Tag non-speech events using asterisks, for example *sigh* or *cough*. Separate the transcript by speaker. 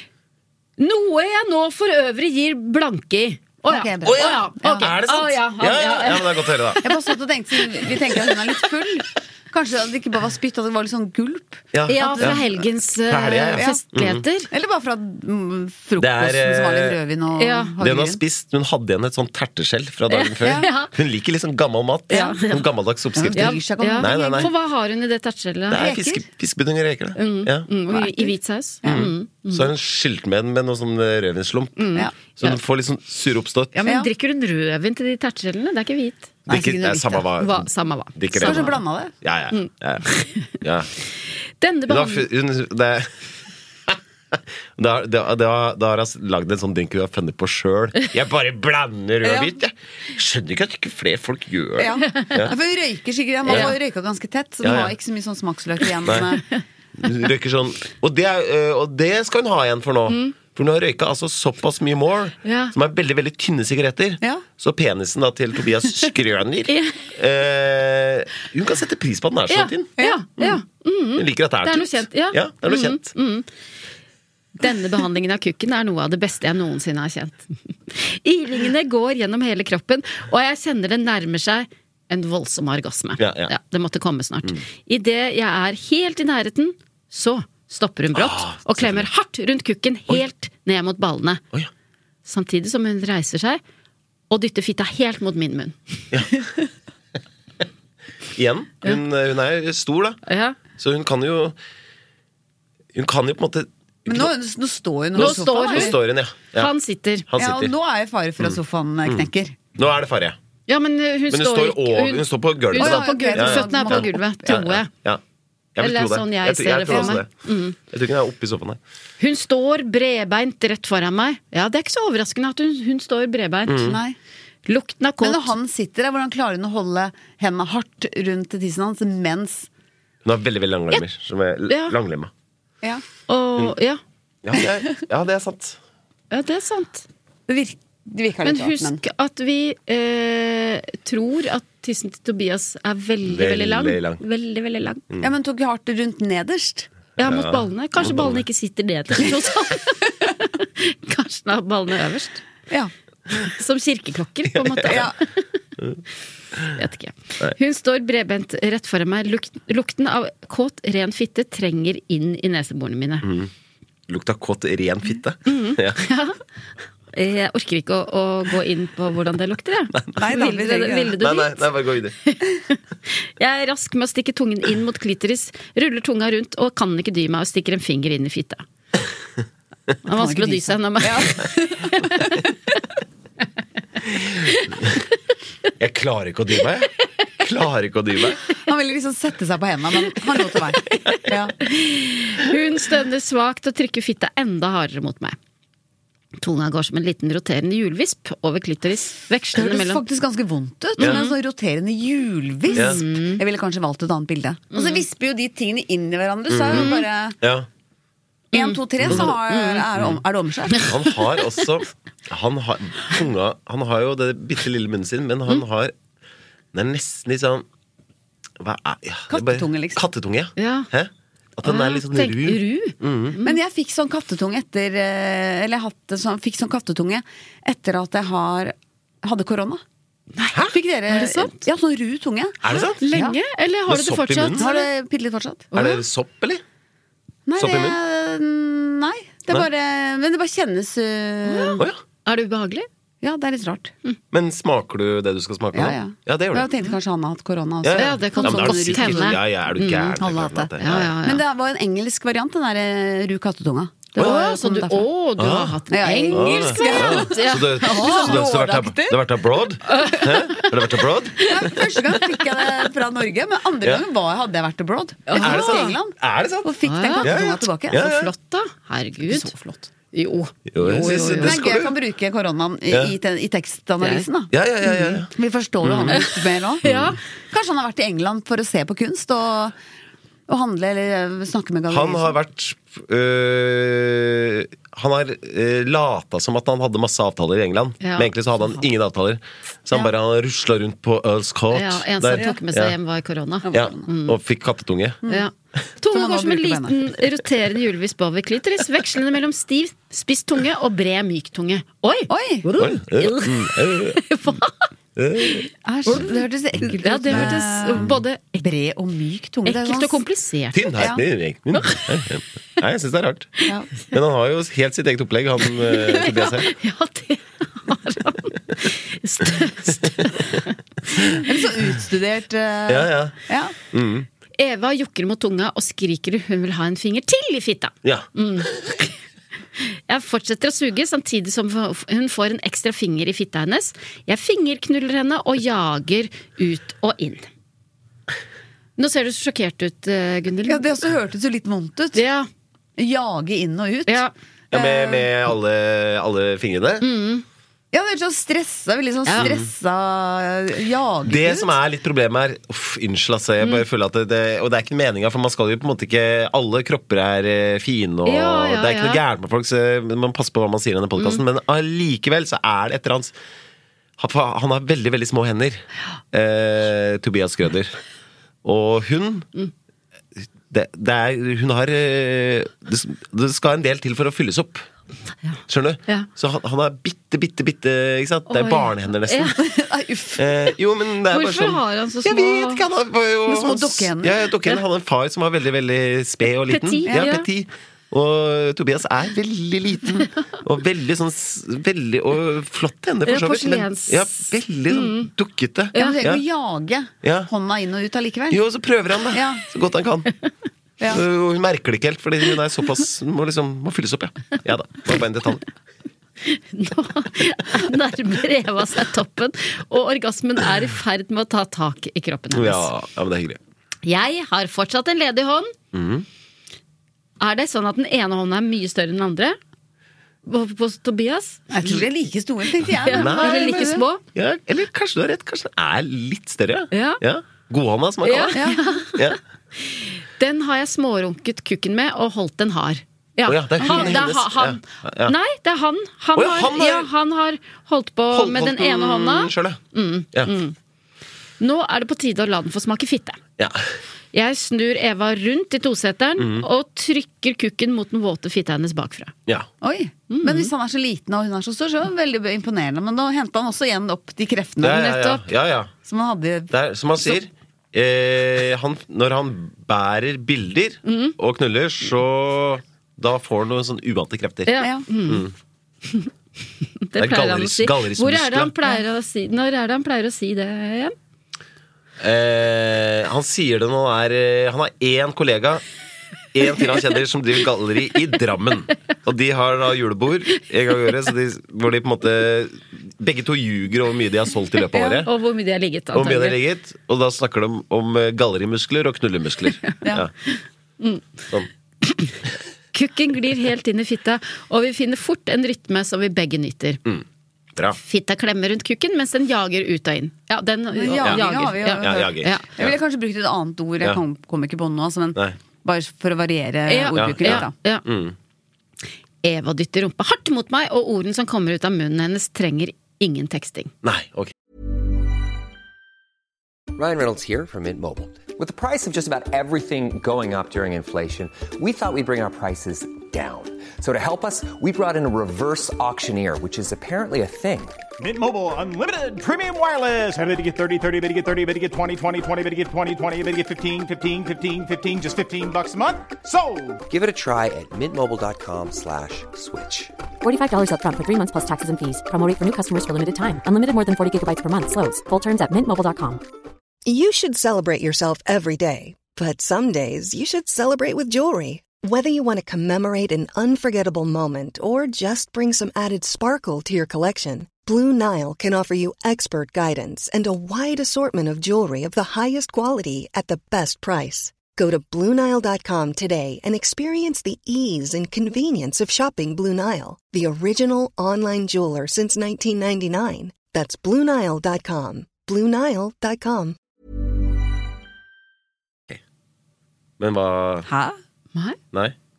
Speaker 1: Noe jeg nå for øvrig gir blanke i. Å ja.
Speaker 2: Ok, bra.
Speaker 1: Å ja. ok.
Speaker 3: Er det sant?
Speaker 1: Å ja.
Speaker 3: ja, ja, ja, men det er godt å høre, da.
Speaker 2: Jeg bare satt og tenkte, siden vi tenker at hun er litt full. Kanskje at det ikke bare var spytt, at det var litt sånn gulp.
Speaker 3: Ja,
Speaker 1: Ja, fra helgens eh,
Speaker 3: Fra helga, ja.
Speaker 1: festligheter.
Speaker 2: Eller bare fra mm, frokosten
Speaker 3: Det er, eh,
Speaker 2: som var litt rødvin og
Speaker 1: ja.
Speaker 3: Det hun har
Speaker 2: havregryn.
Speaker 3: spist, hun hadde igjen et sånt terteskjell fra
Speaker 1: *laughs*
Speaker 3: dagen før.
Speaker 1: Ja.
Speaker 3: Hun liker litt sånn gammel mat.
Speaker 1: Ja.
Speaker 3: Sånn gammeldags oppskrifter.
Speaker 2: Ja, hun bryr seg ikke om
Speaker 3: Nei, nei, nei.
Speaker 1: For hva har hun i det tertskjellet?
Speaker 3: Det er
Speaker 2: Reker.
Speaker 3: fiske- fiskebudding og reker, det. Ja.
Speaker 1: Mm, I i hvit saus? Mm.
Speaker 3: Så har hun skylt med den med noe sånn eh, rødvinslump.
Speaker 2: Ja.
Speaker 3: Så hun får litt sånn sure oppstått.
Speaker 1: Ja, men
Speaker 2: Ja.
Speaker 1: drikker hun rødvin til de tertskjellene? Det er ikke hvit.
Speaker 2: Nei,
Speaker 3: Drikker-
Speaker 2: sikkert
Speaker 3: det er
Speaker 2: noe
Speaker 3: samme hva.
Speaker 1: Hva, samme hva.
Speaker 3: Drikker
Speaker 2: Kanskje
Speaker 3: det.
Speaker 2: blanda det.
Speaker 1: Mm.
Speaker 3: Ja, ja. ja, ja.
Speaker 1: Denne
Speaker 3: Hun har,
Speaker 1: behandlingen
Speaker 3: fu- hun, det, *laughs* Da, da, da, da har jeg lagd en sånn drink vi har funnet på sjøl. Jeg bare blander rød og hvit. Jeg skjønner ikke at ikke flere folk gjør det.
Speaker 2: Ja. For hun røyker sikkert. Han har røyka ganske tett, så
Speaker 3: Ja,
Speaker 2: den
Speaker 3: ja.
Speaker 2: har ikke så mye sånn smaksløk igjen.
Speaker 3: Nei. Hun *laughs* Røyker sånn og det, er- øh, og det skal hun ha igjen for nå. For hun har røyka altså såpass mye more,
Speaker 1: Mm. Ja.
Speaker 3: som er veldig veldig tynne sigaretter.
Speaker 2: Ja.
Speaker 3: Så penisen da til Tobias
Speaker 1: *laughs*
Speaker 3: Skrøner eh, Hun kan sette pris på at den er så
Speaker 1: Ja,
Speaker 3: tynn.
Speaker 1: ja, Mm. ja.
Speaker 3: Hun liker at det er,
Speaker 1: Det er noe
Speaker 3: tynt.
Speaker 1: kjent, ja.
Speaker 3: det er noe
Speaker 1: Mhm,
Speaker 3: kjent.
Speaker 1: Denne behandlingen av kukken er noe av det beste jeg noensinne har kjent. *laughs* Ilingene går gjennom hele kroppen, og jeg kjenner det nærmer seg en voldsom orgasme.
Speaker 3: Ja, Mm. ja.
Speaker 1: det måtte komme snart. Idet jeg er helt i nærheten, så stopper hun brått
Speaker 3: Ah,
Speaker 1: og klemmer hardt rundt kukken helt ned mot ballene.
Speaker 3: Å, ja.
Speaker 1: Samtidig som hun reiser seg og dytter fitta helt mot min munn.
Speaker 3: Igjen. Hun, eh, hun er stor, da.
Speaker 1: Ja.
Speaker 3: Så hun kan jo Hun kan jo på en måte
Speaker 2: Men nå, nå står hun
Speaker 1: Nå
Speaker 2: over sofaen.
Speaker 1: står
Speaker 3: Nå
Speaker 1: hun.
Speaker 2: eller?
Speaker 3: står hun, ja. ja.
Speaker 1: Han sitter.
Speaker 3: Han
Speaker 2: Ja, og
Speaker 3: sitter. Mm.
Speaker 2: nå er jeg i fare for at sofaen eh, knekker.
Speaker 3: Nå er det farge.
Speaker 1: Ja, men eh, hun,
Speaker 3: Men hun
Speaker 1: står,
Speaker 3: står,
Speaker 1: ikke-
Speaker 3: over, hun står på gulvet.
Speaker 1: Hun
Speaker 3: da.
Speaker 1: står på
Speaker 2: Ja,
Speaker 1: gulvet.
Speaker 2: ja, ja.
Speaker 1: Føttene er på gulvet,
Speaker 3: Ja,
Speaker 1: tror jeg.
Speaker 3: Ja, ja. Jeg vil
Speaker 1: Eller
Speaker 3: tro det.
Speaker 1: sånn jeg
Speaker 3: tror-
Speaker 1: ser det
Speaker 3: tror
Speaker 1: for
Speaker 3: også
Speaker 1: meg. Mm.
Speaker 3: Jeg tror ikke hun er oppe i sofaen der.
Speaker 1: Hun står bredbeint rett foran meg. Ja, Det er ikke så overraskende at hun, hun står bredbeint.
Speaker 3: Mm.
Speaker 2: Nei.
Speaker 1: Lukten av
Speaker 2: Men
Speaker 1: kåt.
Speaker 2: når han sitter der, hvordan klarer hun å holde hendene hardt rundt tissen hans mens
Speaker 3: Hun har veldig veldig lange armer. Som er l-
Speaker 1: Ja.
Speaker 3: langlemma.
Speaker 2: ja.
Speaker 3: Mm.
Speaker 1: Og, ja,
Speaker 3: Ja, det er- ja, det er sant.
Speaker 1: ja, det er sant.
Speaker 2: Det virker, det virker
Speaker 1: Men
Speaker 2: litt rart,
Speaker 1: husk at vi eh, tror at tissen til Tobias er veldig, veldig,
Speaker 3: Veldig
Speaker 1: lang.
Speaker 3: lang.
Speaker 1: Veldig, veldig lang.
Speaker 2: men, ja, men tok hardt rundt nederst.
Speaker 1: Ja, mot ballene. Kanskje ballene ikke sitter nederst hos han. Kanskje den har ballene øverst.
Speaker 2: Ja.
Speaker 1: Som kirkeklokker, på en måte.
Speaker 2: Ja.
Speaker 1: Vet ikke. Hun står bredbent rett foran meg. Luk- Lukten av kåt, ren fitte trenger inn i neseborene mine.
Speaker 3: Lukta kåt ren fitte. *laughs* Ja.
Speaker 1: Jeg orker ikke å, å gå inn på hvordan det lukter, jeg.
Speaker 2: Nei, da, vi
Speaker 1: ville,
Speaker 2: trenger ikke
Speaker 1: ville du
Speaker 3: Nei, nei,
Speaker 1: dit?
Speaker 3: nei, bare gå videre.
Speaker 1: Jeg er rask med å stikke tungen inn mot klitoris, ruller tunga rundt og kan ikke dy meg og stikker en finger inn i fitta. Det er vanskelig å dy seg når man
Speaker 3: *laughs* Jeg klarer ikke å dy meg. jeg. Klarer ikke å dy meg.
Speaker 2: Han ville liksom sette seg på hendene, men han lå til vei.
Speaker 3: *laughs*
Speaker 2: Ja.
Speaker 1: Hun stønner svakt og trykker fitta enda hardere mot meg. Tunga går som en liten roterende hjulvisp over klitoris,
Speaker 2: Det
Speaker 1: vekslende
Speaker 2: høres
Speaker 1: mellom
Speaker 2: faktisk ganske vondt ut. Med en sånn roterende hjulvisp.
Speaker 3: Ja. Mm.
Speaker 2: Jeg ville kanskje valgt et annet bilde. Og så visper jo de tingene inn i hverandre. Så er det bare
Speaker 3: Ja.
Speaker 2: én, to, tre, så har,
Speaker 3: Mm.
Speaker 2: er, det om, er det omskjært.
Speaker 3: Han har også Han har, tunga, han har jo det bitte lille munnen sin, men han har Den er nesten litt sånn hva er, ja, det er bare-
Speaker 2: Kattetunge, liksom.
Speaker 3: Kattetunge, ja.
Speaker 1: Ja.
Speaker 3: Hæ? At den er litt sånn
Speaker 1: Tenk-
Speaker 3: ru.
Speaker 2: *laughs*
Speaker 1: ru.
Speaker 2: Men jeg fikk sånn kattetunge etter eh, Eller jeg hadde sånn, fikk sånn kattetunge etter at jeg har, hadde korona. Fikk dere
Speaker 1: Er det sant?
Speaker 2: Ja, sånn ru tunge. Mm.
Speaker 3: Er det sant?
Speaker 1: Lenge? Eller har
Speaker 3: Med
Speaker 1: du det
Speaker 3: sopp i
Speaker 1: fortsatt?
Speaker 3: munnen?
Speaker 2: Har det pillet fortsatt?
Speaker 3: Er det sopp, eller?
Speaker 2: Nei,
Speaker 3: Sopp i
Speaker 2: det, nei, det er
Speaker 3: Nei?
Speaker 2: bare Men det bare kjennes øh,
Speaker 3: Å ja.
Speaker 1: Er det ubehagelig?
Speaker 2: Ja, det er litt rart.
Speaker 3: Men smaker du det du skal smake
Speaker 2: Ja,
Speaker 3: nå?
Speaker 2: ja.
Speaker 3: det
Speaker 2: Men
Speaker 3: gjør
Speaker 2: Jeg
Speaker 3: du.
Speaker 2: tenkte kanskje han har hatt korona også.
Speaker 3: Ja,
Speaker 1: Ja, det kan
Speaker 3: men da er
Speaker 1: sånn godt
Speaker 3: du
Speaker 1: Mm,
Speaker 3: sikkert-
Speaker 1: hende.
Speaker 3: Ja, ja, er du gæren?
Speaker 2: alle har
Speaker 3: Det er klart
Speaker 2: hatt det.
Speaker 1: Ja, ja, ja.
Speaker 2: Men det var en engelsk variant, den der eh, ru kattetunga. Det
Speaker 1: Å,
Speaker 2: var
Speaker 1: ja,
Speaker 2: jo
Speaker 1: så
Speaker 2: sånn
Speaker 1: du,
Speaker 2: derfra.
Speaker 1: å, du
Speaker 3: Ah.
Speaker 1: har hatt en
Speaker 2: Ja, jeg-
Speaker 1: engelsk variant! Ja.
Speaker 3: Så du, så du, så du, har vært, ab- du har vært abroad? Hæ? Har du vært abroad?
Speaker 2: Ja, første gang fikk jeg det fra Norge, men andre
Speaker 3: Ja.
Speaker 2: gangen var, hadde jeg vært abroad. Jeg
Speaker 3: Er det
Speaker 2: dro til
Speaker 3: sant?
Speaker 2: England
Speaker 3: Er det sant?
Speaker 2: og fikk den
Speaker 1: Ja,
Speaker 3: ja.
Speaker 2: kattetunga tilbake.
Speaker 3: Ah. Ja,
Speaker 1: Så
Speaker 3: ja.
Speaker 1: flott, da. Herregud.
Speaker 2: Så flott.
Speaker 1: Jo.
Speaker 3: Jo, jeg synes
Speaker 2: Men Det er
Speaker 3: skal
Speaker 2: gøy
Speaker 3: du.
Speaker 2: å kan bruke koronaen i,
Speaker 3: Ja.
Speaker 2: i, te- i tekstanalysen, da.
Speaker 3: Ja, ja, ja, ja, Mm. ja.
Speaker 2: Vi forstår jo han litt mer nå.
Speaker 1: Ja.
Speaker 2: Kanskje han har vært i England for å se på kunst og, og handle eller øh, snakke med
Speaker 3: Han har
Speaker 2: galleriet.
Speaker 3: vært øh, Han har øh, lata som at han hadde masse avtaler i England,
Speaker 1: Ja.
Speaker 3: men egentlig så hadde han ingen avtaler. Så han bare han rusla rundt på Earls Court
Speaker 1: Ja, en som
Speaker 3: der.
Speaker 1: tok med
Speaker 3: Ja.
Speaker 1: seg Mm. hjem, var korona.
Speaker 3: Ja, og fikk kattetunge.
Speaker 1: Ja. Mm. Tunga
Speaker 2: Som han
Speaker 1: går
Speaker 2: nå
Speaker 1: som en
Speaker 2: bruker på
Speaker 1: liten roterende hjulvisp over klitoris, vekslende mellom stiv, spiss tunge og bred, myk tunge. Oi!
Speaker 2: Oi!
Speaker 3: Oi, øh, mm,
Speaker 1: *laughs*
Speaker 3: øh,
Speaker 2: Æsj, det hørtes ekkelt ut.
Speaker 1: Ja, det
Speaker 2: med
Speaker 1: hørtes både
Speaker 2: Bred og myk tunge. Det er
Speaker 1: ekkelt
Speaker 2: sånn-
Speaker 1: og komplisert
Speaker 3: tynn
Speaker 2: Ja.
Speaker 3: her. Nei, jeg syns det er rart.
Speaker 2: Ja.
Speaker 3: Men han har jo helt sitt eget opplegg, han
Speaker 1: *laughs*
Speaker 3: øh, Tobias her.
Speaker 1: Ja, det har han. Stø, stø.
Speaker 2: Eller så utstudert eh,
Speaker 3: Ja, ja.
Speaker 2: ja.
Speaker 1: Eva jukker mot tunga og skriker hun vil ha en finger til i fitta.
Speaker 3: ja.
Speaker 1: Jeg fortsetter å suge, samtidig som hun får en ekstra finger i fitta hennes. Jeg fingerknuller henne og jager ut og inn. Nå ser du så sjokkert ut, eh, Gunhild.
Speaker 2: ja, det også hørtes jo litt vondt ut.
Speaker 1: Ja.
Speaker 2: jage inn og ut.
Speaker 1: Ja.
Speaker 3: Ja, med, med alle, alle fingrene.
Speaker 2: Ja, det er sånn stressa, veldig sånn
Speaker 1: Ja.
Speaker 2: stressa jaget
Speaker 3: Det
Speaker 2: ut.
Speaker 3: som er litt problemet her Uff, Unnskyld, altså. Jeg
Speaker 1: Mm.
Speaker 3: bare føler at det, det, og det er ikke meninga, for man skal jo på en måte ikke Alle kropper er eh, fine, og
Speaker 1: Ja, ja,
Speaker 3: det er ikke noe
Speaker 1: ja. Mm.
Speaker 3: gærent med folk, så man passer på hva man sier i denne podkasten. Men allikevel så er det et eller annet Han han har veldig, veldig små hender. Eh, Tobias Grøder. Og hun
Speaker 1: Mm.
Speaker 3: det, det er, hun har eh, det, det skal en del til for å fylles opp. Skjønner du?
Speaker 1: Ja.
Speaker 3: Så han, han er bitte, bitte, bitte ikke sant? Det
Speaker 1: Oi.
Speaker 3: er barnehender, nesten.
Speaker 1: Ja.
Speaker 2: *laughs*
Speaker 1: *laughs*
Speaker 2: Nei, uff.
Speaker 3: Eh, jo, men det er bare
Speaker 1: Hvorfor
Speaker 3: sånn
Speaker 1: har han så
Speaker 3: Jeg
Speaker 1: små-
Speaker 3: vet ikke, han var jo
Speaker 2: Med små
Speaker 3: hans-
Speaker 2: dokkehender.
Speaker 3: Ja, ja, dokkehender. Han hadde en far som var veldig, veldig sped og liten.
Speaker 1: Petit,
Speaker 3: ja,
Speaker 1: ja.
Speaker 3: petit. Og Tobias er veldig liten.
Speaker 2: *laughs*
Speaker 3: Og veldig sånn s- veldig, Og flotte hender, for
Speaker 1: Ja,
Speaker 3: så vidt. men-
Speaker 1: porselens.
Speaker 3: Ja, veldig sånn dukkete.
Speaker 2: Mm. Ja, men det er
Speaker 3: Ja.
Speaker 2: jo å jage
Speaker 3: Ja.
Speaker 2: hånda inn og ut allikevel.
Speaker 3: Jo, så prøver han, da.
Speaker 2: Ja.
Speaker 3: Så godt han kan.
Speaker 2: *laughs* Ja.
Speaker 3: Og hun merker det ikke helt, fordi hun er såpass Må liksom, må fylles opp, ja. Ja da. Det var bare en
Speaker 2: *laughs*
Speaker 3: detalj.
Speaker 1: *laughs* Nå nærmer Eva seg toppen, og orgasmen er i ferd med å ta tak i kroppen hennes.
Speaker 3: Ja, ja, men det er hyggelig.
Speaker 1: Jeg har fortsatt en ledig hånd.
Speaker 3: Mhm.
Speaker 1: Er det sånn at den ene hånden er mye større enn den andre? På, på Tobias?
Speaker 2: Jeg tror de er like store, tenkte jeg.
Speaker 1: Ja,
Speaker 2: men-
Speaker 3: Nei,
Speaker 1: Eller like
Speaker 3: men-
Speaker 1: små?
Speaker 3: Ja, eller kanskje du har rett. Kanskje den er litt større.
Speaker 1: Ja.
Speaker 3: Godhånda, som man
Speaker 1: Ja.
Speaker 3: kaller det. *laughs*
Speaker 1: *laughs*
Speaker 3: Ja.
Speaker 1: Den har jeg smårunket kukken med og holdt den hard. Ja.
Speaker 3: Å ja, det er
Speaker 1: han,
Speaker 3: hun
Speaker 1: det er
Speaker 3: hennes.
Speaker 1: ha- han.
Speaker 3: Ja, ja.
Speaker 1: Nei, det er han. Han,
Speaker 3: Å ja,
Speaker 1: har,
Speaker 3: han er-
Speaker 1: ja, han har holdt på
Speaker 3: Hold-
Speaker 1: med den
Speaker 3: holdt
Speaker 1: ene hånda. Mm.
Speaker 3: Selv, ja. Ja.
Speaker 1: Nå er det på tide å la den få smake fitte.
Speaker 3: ja.
Speaker 1: Jeg snur Eva rundt i toseteren og trykker kukken mot den våte fitta hennes bakfra.
Speaker 3: ja.
Speaker 2: Oi. Men hvis han er så liten og hun er så stor, så er det veldig imponerende. Men da henta han også igjen opp de kreftene
Speaker 3: Ja, ja, ja.
Speaker 1: nettopp.
Speaker 3: ja, ja.
Speaker 2: som han hadde.
Speaker 3: Det er, som han sier eh, han, Når han bærer bilder
Speaker 1: Mm.
Speaker 3: og knuller, så da får han noen sånn uante krefter.
Speaker 1: Ja,
Speaker 2: Ja.
Speaker 1: det
Speaker 3: er
Speaker 1: pleier han å
Speaker 3: galleris-
Speaker 1: si. Hvor er det han
Speaker 3: gallerismuskler.
Speaker 1: pleier å si Når er det han pleier å si det igjen?
Speaker 3: Eh, han sier det når han er eh, Han har én kollega. En til han kjenner som driver galleri i Drammen. Og de har da julebord en gang i året, så de, hvor de på en måte Begge to ljuger over hvor mye de har solgt i løpet av året.
Speaker 1: Og hvor mye de har ligget,
Speaker 3: Og med det
Speaker 1: antagelig.
Speaker 3: ligget, og da snakker de om, om eh, gallerimuskler og knullemuskler. Ja. Sånn.
Speaker 1: Kukken glir helt inn i fitta, og vi finner fort en rytme som vi begge nyter.
Speaker 3: Bra.
Speaker 1: Fitta klemmer rundt kukken mens den jager ut og inn. Ja, den
Speaker 2: jaginga
Speaker 1: jager.
Speaker 2: har vi jo
Speaker 1: Ja.
Speaker 3: Ja, jager.
Speaker 1: Ja.
Speaker 2: Jeg ville kanskje brukt et annet ord,
Speaker 3: Ja.
Speaker 2: jeg kom, kom ikke på noe, altså, men
Speaker 3: Nei.
Speaker 2: bare for å variere
Speaker 1: Ja,
Speaker 2: ordbruken
Speaker 1: ja,
Speaker 2: litt, da.
Speaker 1: ja. Eva dytter rumpa hardt mot meg, og ordene som kommer ut av munnen hennes, trenger ingen teksting.
Speaker 3: Nei, ok.
Speaker 4: Ryan Reynolds here from Mint Mobile. With the price of just about everything going up during inflation, we thought we'd bring our prices down. So to help us, we brought in a reverse auctioneer, which is apparently a thing.
Speaker 5: Mint Mobile unlimited premium wireless. Ready to get 30, 30, ready to get 30, ready to get 20, 20, 20, ready to get 20, 20, ready to get 15, 15, 15, 15 just 15 bucks a month. So,
Speaker 4: Give it a try at mintmobile.com slash switch.
Speaker 6: $45 up front for three months plus taxes and fees. Promo rate for new customers for limited time. Unlimited more than 40 gigabytes per month. Slows. Full terms at mintmobile.com.
Speaker 7: You should celebrate yourself every day, but some days you should celebrate with jewelry. Whether you want to commemorate an unforgettable moment or just bring some added sparkle to your collection, Blue Nile can offer you expert guidance and a wide assortment of jewelry of the highest quality at the best price. Go to BlueNile.com today and experience the ease and convenience of shopping Blue Nile, the original online jeweler since 1999. That's BlueNile.com. BlueNile.com.
Speaker 3: Men hva
Speaker 2: Hæ?
Speaker 1: Nei.
Speaker 3: Nei?